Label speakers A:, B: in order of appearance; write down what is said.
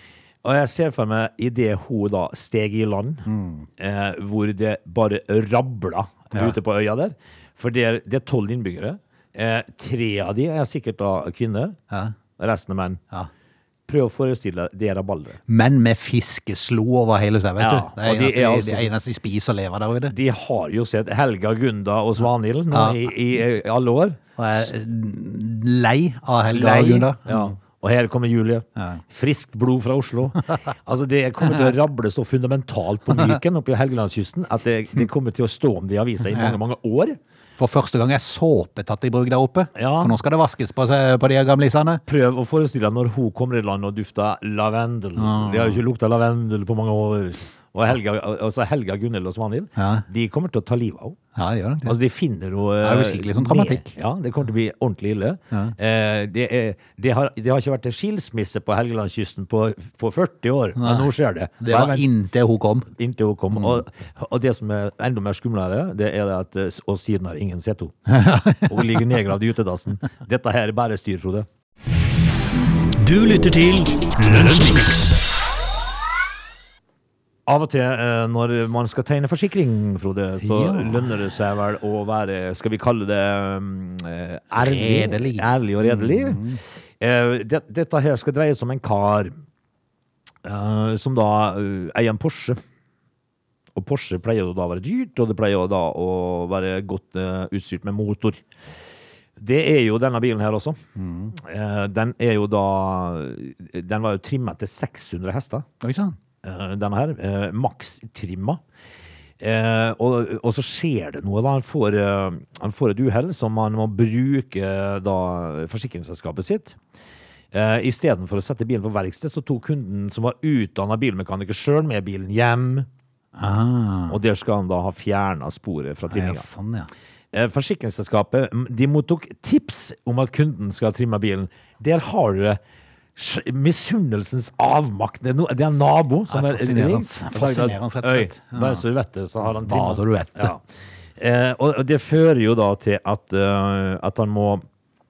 A: Og jeg ser for meg idet hun da steg i land,
B: Mm.
A: eh, hvor det bare rabla ute på øya der. For det er, det er tolv innbyggere. Eh, tre av de er sikkert da kvinner.
B: Ja.
A: Resten er menn.
B: Ja.
A: Prøv å forestille deg det rabalderet.
B: Men med fiskeslo over hele seg, vet
A: Ja,
B: du. Det er
A: og de
B: eneste,
A: er
B: de,
A: altså-
B: det er eneste de spiser og lever der ute.
A: De har jo sett Helga, Gunda og Svanhild nå
B: Ja.
A: i, i, i alle år.
B: Og jeg er lei av Helga
A: Lei.
B: og Gunnar.
A: Ja. Og her kommer Julie. Friskt blod fra Oslo. Altså Det kommer til å rable så fundamentalt på Myken oppe i Helgelandskysten at det, det kommer til å stå om det i avisa i mange mange år.
B: For første gang er såpe tatt i bruk der oppe.
A: Ja.
B: For nå skal det vaskes på, seg, på de gamlisene.
A: Prøv å forestille deg når hun kommer i land og dufter lavendel. De har jo ikke lukta lavendel på mange år. Og Helga, altså Helga Gunhild og Svanhild
B: Ja.
A: de kommer til å ta livet av henne.
B: Ja, det gjør nok det.
A: Altså, de finner jo
B: Ja, det blir skikkelig sånn dramatikk.
A: Ja, det kommer til å bli ordentlig ille. Eh, det, er, det, har, det har ikke vært en skilsmisse på Helgelandskysten på, på 40 år, men nå skjer det.
B: Det var Mm. inntil hun kom.
A: Inntil hun kom. Og, og det som er enda mer skumlere, det er det at eh, Og siden har ingen sett henne. Hun ligger nedgravd i utedassen. Dette her er bare styr, Frode.
C: Du lytter til Lunsjmix.
A: Av og til eh, når man skal tegne forsikring, Frode, så
B: Ja.
A: lønner det seg vel å være, skal vi kalle det, mm, eh, ærlig,
B: Redelig. Mm.
A: ærlig og redelig. Eh, det, dette her skal dreie seg om en kar eh, som da eh, eier en Porsche. Og Porsche pleier jo da å være dyrt, og det pleier jo da å være godt eh, utstyrt med motor. Det er jo denne bilen her også.
B: Mm.
A: Eh, den er jo da Den var jo trimmet til 600 hester
B: Oi sann.
A: eh, denne her, eh, makstrimma. Eh, og, og så skjer det noe. da Han får, eh, han får et uhell som han må bruke eh, da, forsikringsselskapet sitt. Eh, Istedenfor å sette bilen på verksted, så tok kunden som var utdanna bilmekaniker sjøl, med bilen hjem. Og der skal han da ha fjerna sporet fra
B: Ah. Ja,
A: trimminga.
B: sånn, ja.
A: Eh, Forsikringsselskapet m- de mottok tips om at kunden skal ha trimma bilen. Der har du det. Sj- Misunnelsens avmakt. Det er, no, det er en nabo som
B: Ja,
A: er
B: fascinerende.
A: ring. Så har jeg
B: Fascinerende, rett og
A: «Øy,
B: slett. Ja.
A: Bare så du vet det, så har han
B: Bare
A: trimmet».
B: så du vet det.
A: Ja. Eh, og og det fører jo da til at, eh, at han må